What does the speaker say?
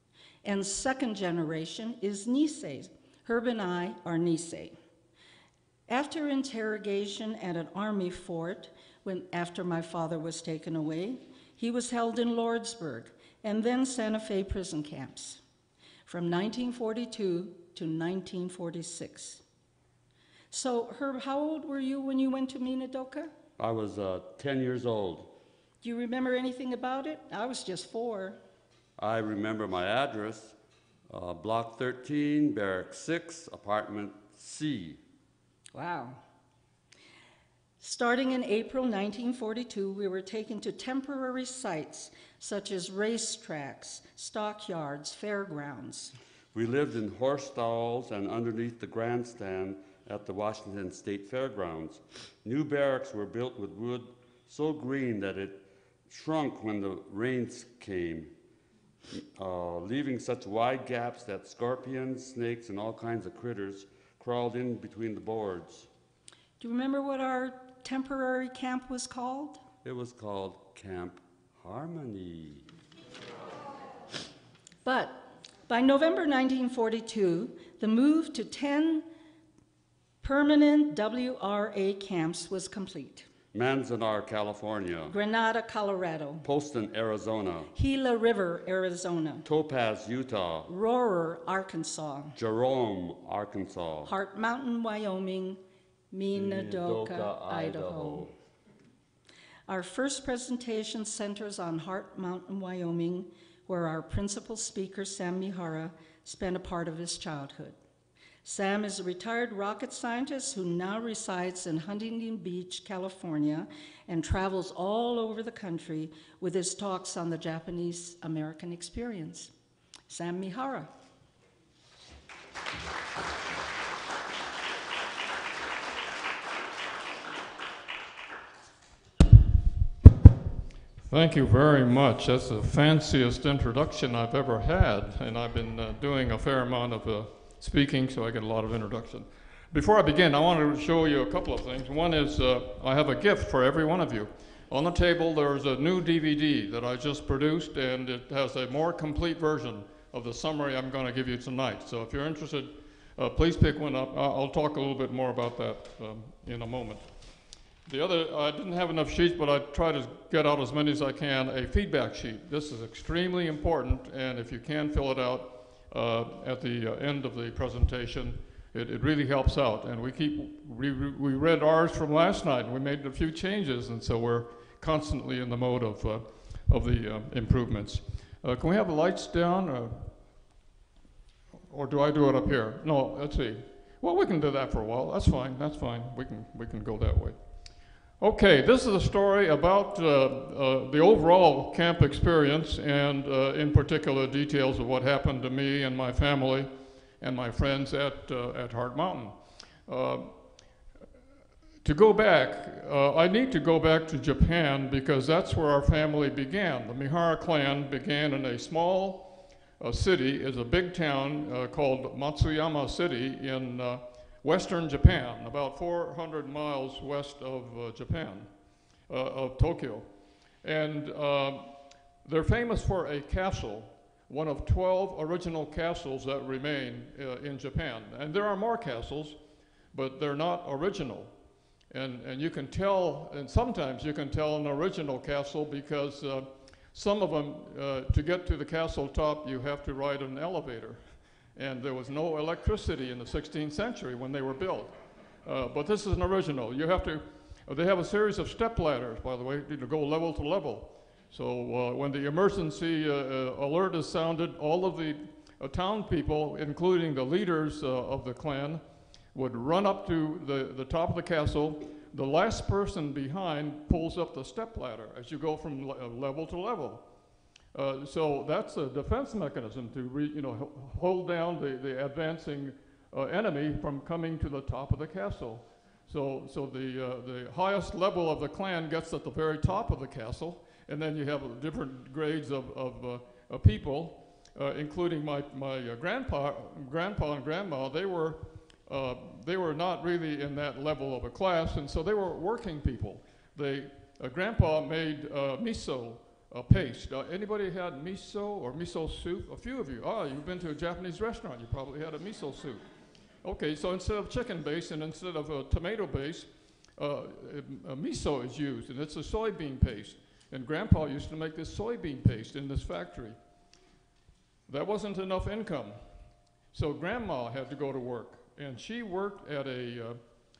and second generation is Nisei. Herb and I are Nisei. After interrogation at an army fort, when, after my father was taken away, he was held in Lordsburg and then Santa Fe prison camps from 1942 to 1946. So, Herb, how old were you when you went to Minidoka? I was uh, 10 years old. Do you remember anything about it? I was just four. I remember my address uh, Block 13, Barrack 6, Apartment C. Wow. Starting in April 1942, we were taken to temporary sites such as racetracks, stockyards, fairgrounds. We lived in horse stalls and underneath the grandstand at the Washington State Fairgrounds. New barracks were built with wood so green that it shrunk when the rains came, uh, leaving such wide gaps that scorpions, snakes, and all kinds of critters crawled in between the boards. Do you remember what our temporary camp was called? It was called Camp Harmony. But by November 1942, the move to 10 permanent WRA camps was complete. Manzanar, California. Granada, Colorado. Poston, Arizona. Gila River, Arizona. Topaz, Utah. Rohwer, Arkansas. Jerome, Arkansas. Heart Mountain, Wyoming. Minidoka, Minidoka, Idaho. Our first presentation centers on Heart Mountain, Wyoming, where our principal speaker, Sam Mihara, spent a part of his childhood. Sam is a retired rocket scientist who now resides in Huntington Beach, California, and travels all over the country with his talks on the Japanese American experience. Sam Mihara. Thank you very much. That's the fanciest introduction I've ever had, and I've been uh, doing a fair amount of uh, speaking, so I get a lot of introduction. Before I begin, I want to show you a couple of things. One is uh, I have a gift for every one of you. On the table, there's a new DVD that I just produced, and it has a more complete version of the summary I'm going to give you tonight. So if you're interested, uh, please pick one up. I'll talk a little bit more about that um, in a moment. The other, I didn't have enough sheets, but I try to get out as many as I can, a feedback sheet. This is extremely important, and if you can fill it out uh, at the uh, end of the presentation, it, it really helps out. And we keep, we, we read ours from last night, and we made a few changes, and so we're constantly in the mode of, uh, of the uh, improvements. Uh, can we have the lights down? uh, Or do I do it up here? No, let's see. Well, we can do that for a while. That's fine, that's fine. We can, we can go that way. Okay, this is a story about uh, uh, the overall camp experience and, uh, in particular, details of what happened to me and my family and my friends at, uh, at Heart Mountain. To go back, I need to go back to Japan because that's where our family began. The Mihara clan began in a small city, is a big town uh, called Matsuyama City in uh, western Japan, about 400 miles west of uh, Japan, uh, of Tokyo. And uh, They're famous for a castle, one of 12 original castles that remain uh, in Japan. And there are more castles, but they're not original. And, and you can tell, and sometimes you can tell an original castle because uh, some of them, uh, to get to the castle top, you have to ride an elevator. And there was no electricity in the 16th century when they were built. Uh, but this is an original. You have to, they have a series of step ladders, by the way, to go level to level. So uh, when the emergency uh, uh, alert is sounded, all of the uh, town people, including the leaders of the clan, would run up to the, the top of the castle. The last person behind pulls up the step ladder as you go from le- level to level. Uh, so that's a defense mechanism to re, you know, hold down the, the advancing uh, enemy from coming to the top of the castle. So, so the, uh, the highest level of the clan gets at the very top of the castle, and then you have different grades of, of, uh, of people, uh, including my, my grandpa, grandpa and grandma. They were, they were not really in that level of a class, and so they were working people. They, grandpa made miso uh, paste. Uh, anybody had miso or miso soup? A few of you. Ah, you've been to a Japanese restaurant. You probably had a miso soup. Okay, so instead of chicken base and instead of a tomato base, uh, a miso is used, and it's a soybean paste. And Grandpa used to make this soybean paste in this factory. That wasn't enough income, so Grandma had to go to work, and she worked at a, uh,